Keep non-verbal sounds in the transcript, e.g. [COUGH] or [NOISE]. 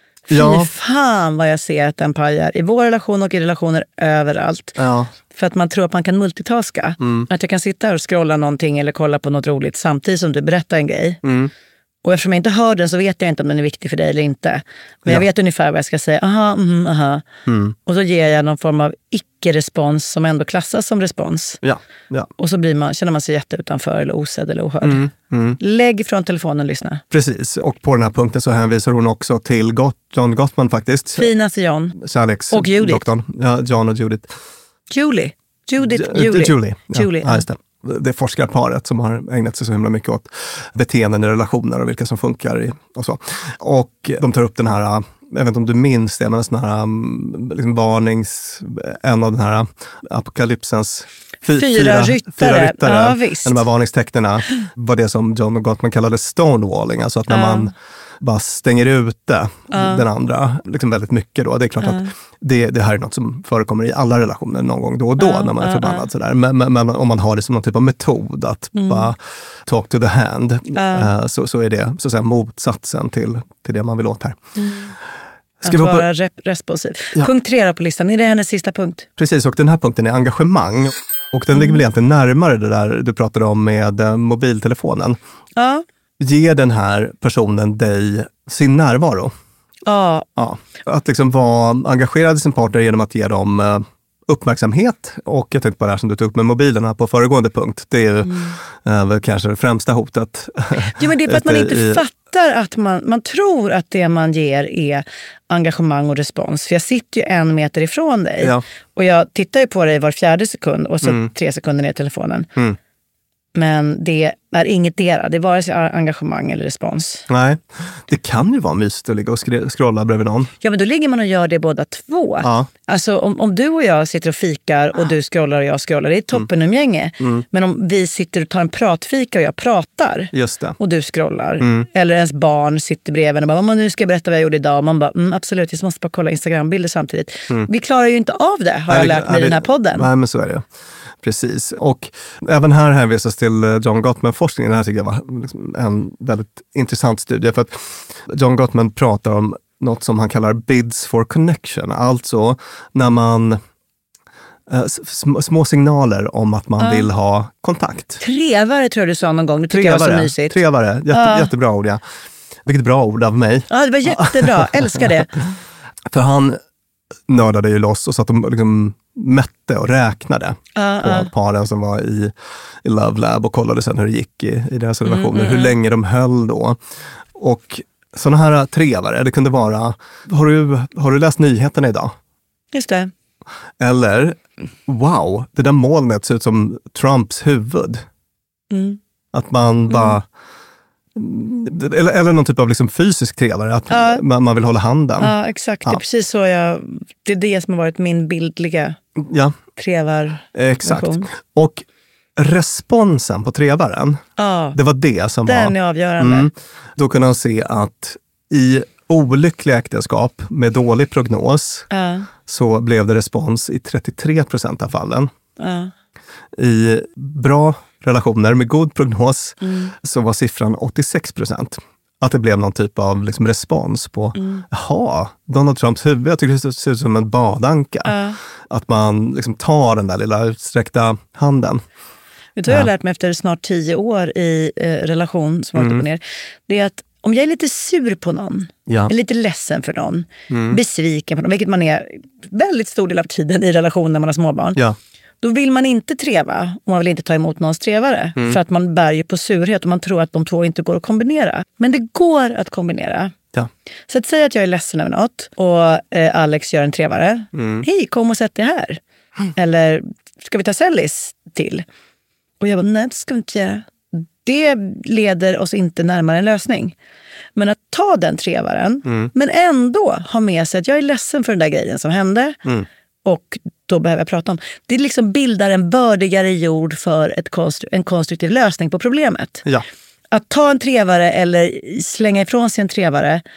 Mobiltelefonen. Fy Ja. fan vad jag ser att den pajar. I vår relation och i relationer överallt. ja, För att man tror att man kan multitaska. Mm. Att jag kan sitta och scrolla någonting eller kolla på något roligt samtidigt som du berättar en grej. Mm. Och eftersom jag inte hör den så vet jag inte om den är viktig för dig eller inte. Men jag Ja. vet ungefär vad jag ska säga. Aha, mhm, aha. Mm. Och så ger jag någon form av icke-respons som ändå klassas som respons. ja, ja. Och så blir man, känner man sig jätteutanför eller osedd eller ohörd. Mm. Lägg från telefonen och lyssna. Precis. Och på den här punkten så hänvisar hon också till Got- John Gottman faktiskt. Finaste John. Kärleksdoktorn. Och Judith. Ja, John och Judith. Julie. Judith, Ju- Julie. Julie. Ja, Julie, ja. just det. Det forskarparet som har ägnat sig så himla mycket åt beteenden i relationer och vilka som funkar i, och så. Och de tar upp den här, jag vet inte om du minns det, men en sån här um, liksom varnings, en av den här apokalypsens fy- Fyra ryttare. fyra ryttare. Ja, visst. de här varningstecknen var det som John Gottman kallade stonewalling, alltså att när Ja. man bara stänger ute den andra liksom väldigt mycket. Då. Det är klart att det, det här är något som förekommer i alla relationer någon gång då och då när man är förbannad. Sådär. Men, men, men om man har det som någon typ av metod att Mm. bara talk to the hand, eh, så, så är det så att säga, motsatsen till, till det man vill åt här. Ska Att vara rep responsiv. Ja. Punkt tre på listan. Är det hennes sista punkt? Precis, och den här punkten är engagemang. Och den ligger väl egentligen närmare det där du pratade om med eh, mobiltelefonen. Ja. Ger den här personen dig sin närvaro? Ja, Ja, att liksom vara engagerad i sin partner genom att ge dem eh, uppmärksamhet. Och jag tänkte på det här som du tog upp med mobilerna på föregående punkt. Det är ju eh, väl kanske det främsta hotet. Jo, men det är för att [LAUGHS] man inte i- fattar att man, man tror att det man ger är engagemang och respons. För jag sitter ju en meter ifrån dig Ja. och jag tittar ju på dig var fjärde sekund och så tre sekunder ner i telefonen. Mm. Men det är inget dera. Det är vare sig engagemang eller respons. Nej, det kan ju vara mysigt att ligga och scrolla bredvid någon. Ja, men då ligger man och gör det båda två. Ja. Alltså om, om du och jag sitter och fikar och du scrollar och jag scrollar, det är ett Mm. toppenumgänge. Men om vi sitter och tar en pratfika och jag pratar och du scrollar. Mm. Eller ens barn sitter bredvid och bara, "Mamma, nu ska jag berätta vad jag gjorde idag. Och man bara, mm, absolut, jag måste bara kolla Instagrambilder samtidigt. Vi klarar ju inte av det, har jag Mm. Lärt mig i den här podden. Nej, men så är det. Precis. Och även här hänvisas till eh, John Gottman-forskningen. Det här tycker jag var liksom en väldigt intressant studie. För att John Gottman pratar om något som han kallar bids for connection. Alltså när man eh, små signaler om att man vill ha kontakt. Trevare tror jag du sa någon gång. Det tycker jag var så Trevare. mysigt. Trevare. Jätte, Ja. Jättebra ord, ja. Vilket bra ord av mig. Ja, det var jättebra. [LAUGHS] Älskar det. För han nördade ju loss och satt och liksom mätte och räknade Ja, på ja. paren som var i, i Love Lab och kollade sen hur det gick i, i deras Mm, relationer, hur länge de höll då. Och sådana här trevare, det kunde vara, har du, har du läst nyheterna idag? Just det. Eller, wow, det där molnet ser ut som Trumps huvud. Mm. Att man bara... Eller, eller någon typ av liksom fysisk trevare, att Ja. man, man vill hålla handen. Ja, exakt. Det är Ja. precis så jag... Det är det som har varit min bildliga Ja, trevar... exakt. Och responsen på trevaren, Ja, det var det som den var... är avgörande. Mm. Då kunde han se att i olyckliga äktenskap med dålig prognos Ja, så blev det respons i 33 procent av fallen. ja. I bra relationer med god prognos Mm. så var siffran 86 procent. Att det blev någon typ av liksom respons på, Mm. jaha, Donald Trumps huvud, jag tycker det ser ut som en badanka. Ja. Att man liksom tar den där lilla utsträckta handen. Vet du vad jag har lärt mig efter snart tio år i eh, relation som och ner? Det är att om jag är lite sur på någon, Ja. lite ledsen för någon, Mm. besviken på någon, vilket man är väldigt stor del av tiden i relation när man har småbarn. Ja. Då vill man inte treva och man vill inte ta emot någons trevare. Mm. För att man bär ju på surhet och man tror att de två inte går att kombinera. Men det går att kombinera. Ja. Så att säga att jag är ledsen över något och eh, Alex gör en trevare. Mm. Hej, kom och sätt dig här. Eller, ska vi ta sellis till? Och jag bara, nej det ska vi inte göra. Det leder oss inte närmare en lösning. Men att ta den trevaren, Mm. men ändå ha med sig att jag är ledsen för den där grejen som hände. Mm. Och då behöver jag prata om. Det liksom bildar en bördigare jord för ett konstru- en konstruktiv lösning på problemet. Ja. Att ta en trevare eller slänga ifrån sig en trevare